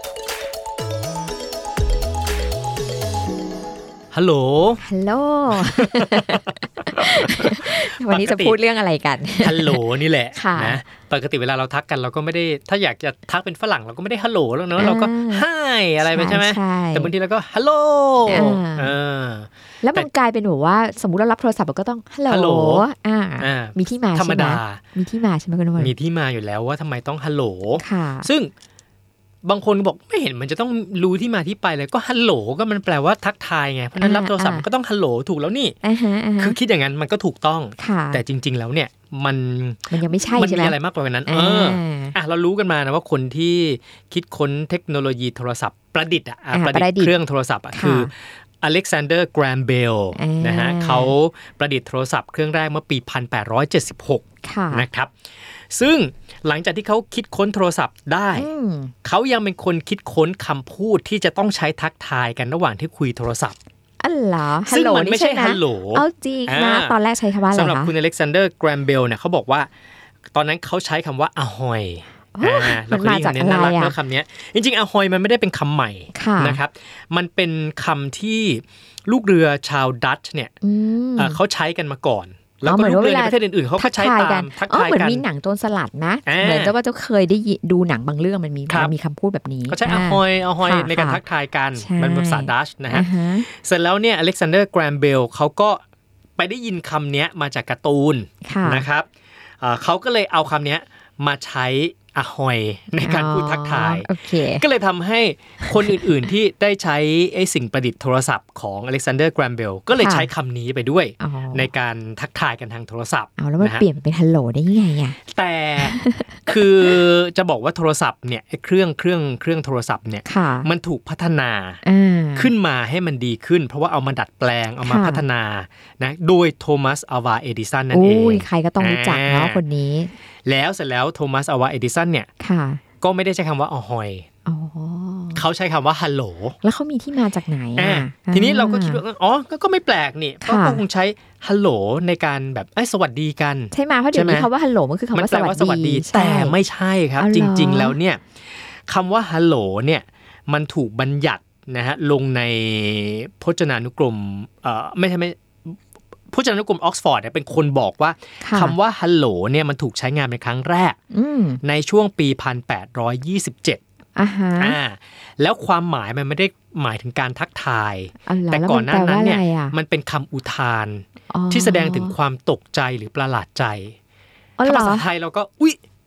ฮัลโหล ฮัลโหล วันนี้จะพูดเรื่องอะไรกัน ฮัลโหลนี่แหละ ค่ะ นะปกติเวลาเราทักกันเราก็ไม่ได้ถ้าอยากจะทักเป็นฝรั่งเราก็ไม่ได้ฮัลโหลแล้วเนอะเราก็ไฮอะไรไปใช่ไหม ใช่ แต่บางทีเราก็ฮัลโหล อ่า เออ แล้วมันกลายเป็นแบบว่า สมมติเรารับโทรศัพท์เราก็ต้องฮัล ฮัลโหโหล ล อ่า อ่า มีที่มา ธรรม ใช่ไหม ดา มีที่มาใช่ไหมคุณนวล มีที่มาอยู่แล้วว่าทำไมต้องฮัลโหล ค่ะ ซึ่งบางคนก็บอกไม่เห็นมันจะต้องรู้ที่มาที่ไปเลยก็ฮัลโหลก็มันแปลว่าทักทายไง เพราะฉะนั้นรับโทรศัพท์มัอ่านก็ต้องฮัลโหลถูกแล้วนี่ อ่าฮะอ่า คื ฮะ อคิดอย่างนั้นมันก็ถูกต้อง ค่ะ แต่จริง ๆ แล้วเนี่ยมัน มันยังไม่ใช่ มั ใช่ไห มี ม อะไรมากกว่านั้น อ่ เออ า อ่ะเรารู้กันมานะว่าคนที่คิดค้นเทคโนโลยีโทรศัพท์ประดิษฐ์อะอ่ะ อ่า ประดิษ ประดิ ฐ์ ษฐ์ เครื่องโทรศัพท์อะ ค่ะ คืออเล็กซานเดอร์แกรมเบล อ่าน นะฮะเขาประดิษฐ์โทรศัพท์เครื่องแรกเมื่อปี 1876 ค่ะ นะครับ ซึ่งหลังจากที่เขาคิดค้นโทรศัพท์ได้ อืม เขายังเป็นคนคิดค้นคำพูดที่จะต้องใช้ทักทายกันระหว่างที่คุยโทรศัพท์ อันเหรอฮัล ซึ่ง โหล มันไม่ใช่ นะ ฮัลโหล เอาจริงนะ อ่า ตอนแรกใช้คำว่าอะไร สำหรับ คะ คุณอเล็กซานเดอร์แกรมเบลเนี่ยเขาบอกว่า ตอนนั้นเขาใช้คำว่าอหอย โอ้ย อ่าเราเคยได้ยินคำนี้ มัน น่า มาจากอะไร รัก อะ นะคำเนี้ยจริงๆอหอยมันไม่ได้เป็นคำใหม่ ค่ะ นะครับ มันเป็นคำที่ลูกเรือชาวดัตช์เนี่ย อืม เอ่อเขาใช้กันมาก่อน อ๋อ แล้วก็เหมือน ลูกเรือในว่าเวลา ประเทศอื่นๆเขาก็ใช้ตามทัก อ๋อ ทาย เหมือน กัน มีหนังโจรสลัดนะ อ่า เหมือนจะว่าเจ้าเคยได้ยินดูหนังบางเรื่องมันมี ครับ มันมีคำพูดแบบนี้ เขาใช้อา หอยอหอย ค่ะ ในการ ค่ะ ทักทายกัน ใช่ มันเป็นภาษาดัตช์นะฮะ อ่าฮะ เสร็จแล้วเนี่ยอเล็กซานเดอร์แกรมเบลเขาก็ไปได้ยินคำเนี้ยมาจากการ์ตูน ค่ะ นะครับเอ่อเขาก็เลยเอาคำเนี้ยมาใช้อะหอยในการพูดทักทาย อ๋อโอเค ก็เลยทำให้คนอื่น ๆ ที่ได้ใช้ไอ้สิ่งประดิษฐ์โทรศัพท์ของอเล็กซานเดอร์แกรมเบลก็เลย ค่ะ ใช้คำนี้ไปด้วย อ๋อ ในการทักทายกันทางโทรศัพท์ เอาแล้วมัน นะฮะ เปลี่ยนเป็นฮัลโหลได้ยังไงอ่ะ แต่ คือจะบอกว่าโทรศัพท์เนี่ยไอ้เครื่องเครื่องเครื่องโทรศัพท์เนี่ย ค่ะ มันถูกพัฒนา อ่า ขึ้นมาให้มันดีขึ้น เพราะว่าเอามาดัดแปลงเอามา ค่ะ พัฒนานะโดยโทมัสอวาเอดิสันนั่นเอ โอ้ ง ยใครก็ต้องรู้จักเนาะ อ่า คนนี้ แล้วเสร็จแล้วโทมัสอวาเอดิสันเนี่ย ค่ะ ก็ไม่ได้ใช้คำว่าออหอย อ๋อ เขาใช้คำว่าฮัลโหล แล้วเขามีที่มาจากไหน อ่า อ่ะ ทีนี้เราก็คิดว่าอ๋อก็ก็ไม่แปลกนี่เพราะ ค่ะ ก็คงใช้ฮัลโหลในการแบบเอ้ยสวัสดีกัน ใช่ไหมเพราะเดี๋ยว ใช่ นี้ ไหม คำว่าฮัลโหลมันคือคำ มั ว่า แปลว่าสวัสดี ใช่ แต่ไม่ใช่ครับ อ๋อเหร จ อ ริง ๆ แล้วเนี่ยคำว่าฮัลโหลเนี่ยมันถูกบัญญัตินะฮะลงในพจนานุกรมเอ่อไม่ใช่ไม่พจนานุกรมออกซฟอร์ดเนี่ยเป็นคนบอกว่า ค่ะ คำว่าฮัลโหลเนี่ยมันถูกใช้งานเป็นครั้งแรก อืม ในช่วงปี 1827 อ่าฮะ อ่าแล้วความหมายมันไม่ได้หมายถึงการทักทาย เอาเหรอ แต่ แล้ว ก่อ มัน น ห แป น้า ล นั้ ว่านอะ เนี่ย ไรอ่ะ มันเป็นคำอุทาน อ๋อ ที่แสดงถึงความตกใจหรือประหลาดใจ อ๋อ ถ้า เหร ภา อ ษาไทยเราก็อุ๊ย